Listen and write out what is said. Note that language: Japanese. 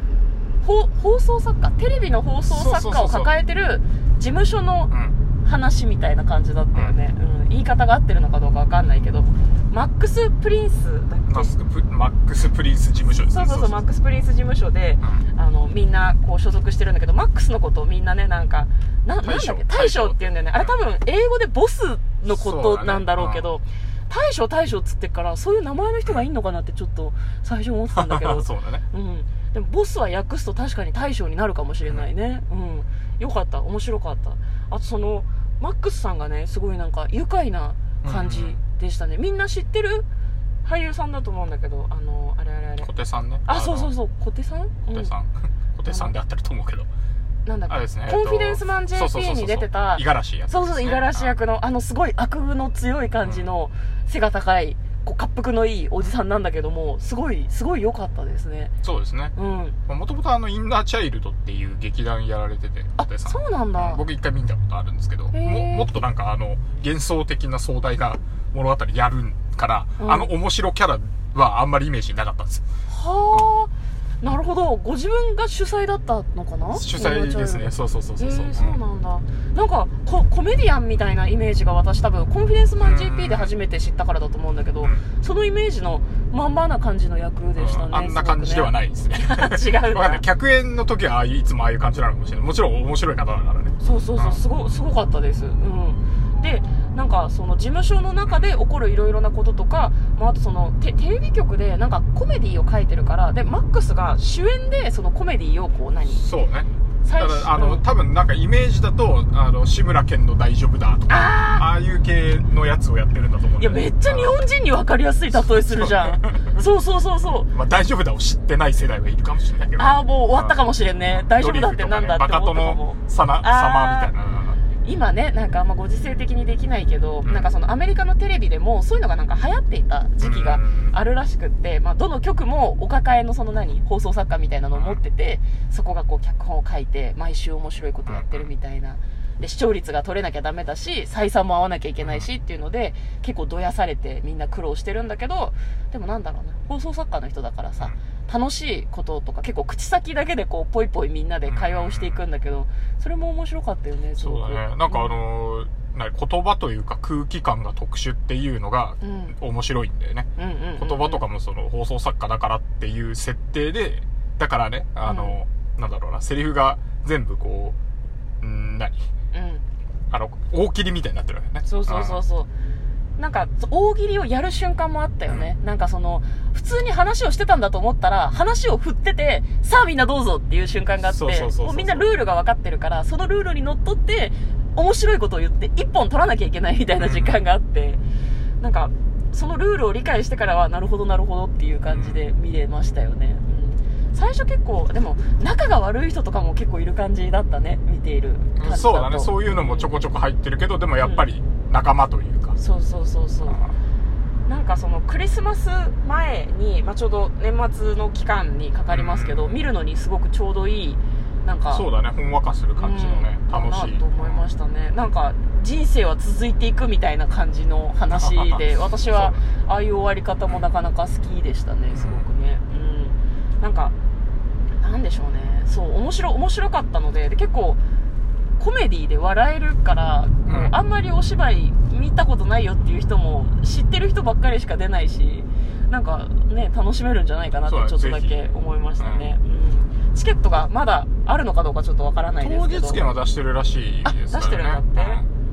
ほ放送作家テレビの放送そ作うそ家うそをうそう抱えてる事務所のうん話みたいな感じだったよね、うん言い方が合ってるのかどうかわかんないけどマックス・プリンスだっけマスクプマックスプリンス事務所ですそね。うそうそうマックス・プリンス事務所で、うんあのみんなこう所属してるんだけどマックスのことをみんなねなんかななんだっ大将け大将って言うんだよねあれ多分英語でボスのこそうとだねなんだろうけど大将大将っつってっからそういう名前の人がいんのかなってちょっと最初思ってたんだけど そうだね。うん、でもボスは訳すと確かに大将になるかもしれないね、うんよかった面白かったあとそのマックスさんがねすごいなんか愉快な感じでしたね、みんな知ってる俳優さんだと思うんだけどあのあれあれあれ小手さんね。あそうそうう。そう小手さん小手さん。小手さんであってると思うけど。うん、なんだっあけれですね。コンフィデンスマン JP に出てた五十嵐役。そうそう五十嵐。役のあのすごい悪夢の強い感じの背が高いこう滑腹のいいおじさんなんだけどもすごいすごい良かったですねそうですね。うんもともとあの、インナーチャイルドっていう劇団やられてて、小あ手さん。そうなんだ僕一回見たことあるんですけど、へーももっとなんかあの、幻想的な壮大な物語やるから、うんあの面白キャラはあんまりイメージなかったんですよ。はあ、なるほどご自分が主催だったのかな主催ですね。そうそうそうえそう。ー、そうなんだなんかココメディアンみたいなイメージが私多分コンフィデンスマン JP で初めて知ったからだと思うんだけど、うんそのイメージのまんまな感じの役でしたね、うんあんな感じではいないですね。違うんわかんない。だ客演の時はああいういつもああいう感じなのかもしれない。もちろん面白い方だからね。そうそうそううんすごすごかったです、うん、でなんかその事務所の中で起こるいろいろなこととか、まあ、あとそのテテレビ局でなんかコメディを書いてるからでマックスが主演でそのコメディをこう何そうね。最た初だあの多分なんかイメージだとあの志村けんの「大丈夫だ」とかあああいう系のやつをやってるんだと思うんいだやよねめっちゃ日本人に分かりやすい例えするじゃんそうそうそうそうまあ、大丈夫だを知ってない世代がいるかもしれないけどああもう終わったかもしれんね大丈夫だってなんだってバカ思ったかものさなあー様みたいな今ねなんかあんまご時世的にできないけど、うんなんかそのアメリカのテレビでもそういうのがなんか流行っていた時期がうんあるらしくって、まあ、どの局もお抱えのその何放送作家みたいなのを持っててそこがこう脚本を書いて毎週面白いことやってるみたいな。で視聴率が取れなきゃダメだし採算も合わなきゃいけないしっていうので結構どやされてみんな苦労してるんだけどでもなんだろうな放送作家の人だからさ楽しいこととか結構口先だけでこうポイポイみんなで会話をしていくんだけどそれも面白かったよねすそごうくだねなんかあのーな言葉というか空気感が特殊っていうのがうんうん面白いんだよねうんうんうん言葉とかもその放送作家だからっていう設定でだからねあのーなんだろうなセリフが全部こうんー何うんあの大喜利みたいになってるわけねそうそうそうそうなんか大喜利をやる瞬間もあったよね、なんかその普通に話をしてたんだと思ったら話を振っててさあみんなどうぞっていう瞬間があってそうそうそうそうもうみんなルールが分かってるからそのルールにのっとって面白いことを言って一本取らなきゃいけないみたいな時間があって、なんかそのルールを理解してからはなるほどなるほどっていう感じで見れましたよね、うん最初結構でも仲が悪い人とかも結構いる感じだったね見ている感じだとそうだねそういうのもちょこちょこ入ってるけどでもやっぱり仲間というか、そうそうそうそうなんかそのクリスマス前に、まあ、ちょうど年末の期間にかかりますけど、見るのにすごくちょうどいいなんかそうだねほんわかする感じのね、うん楽しだないと思いましたねなんか人生は続いていくみたいな感じの話 で私はああいう終わり方もなかなか好きでしたねすごくねうんなんかなんでしょうねそう面白面白かったのでで結構コメディで笑えるから、こううんあんまりお芝居見たことないよっていう人も知ってる人ばっかりしか出ないしなんかね楽しめるんじゃないかなってそうだちょっとだぜけひ思いましたね、うんチケットがまだあるのかどうかちょっとわからないで当すけど日券は出してるらしいですあ出してかるんだらっね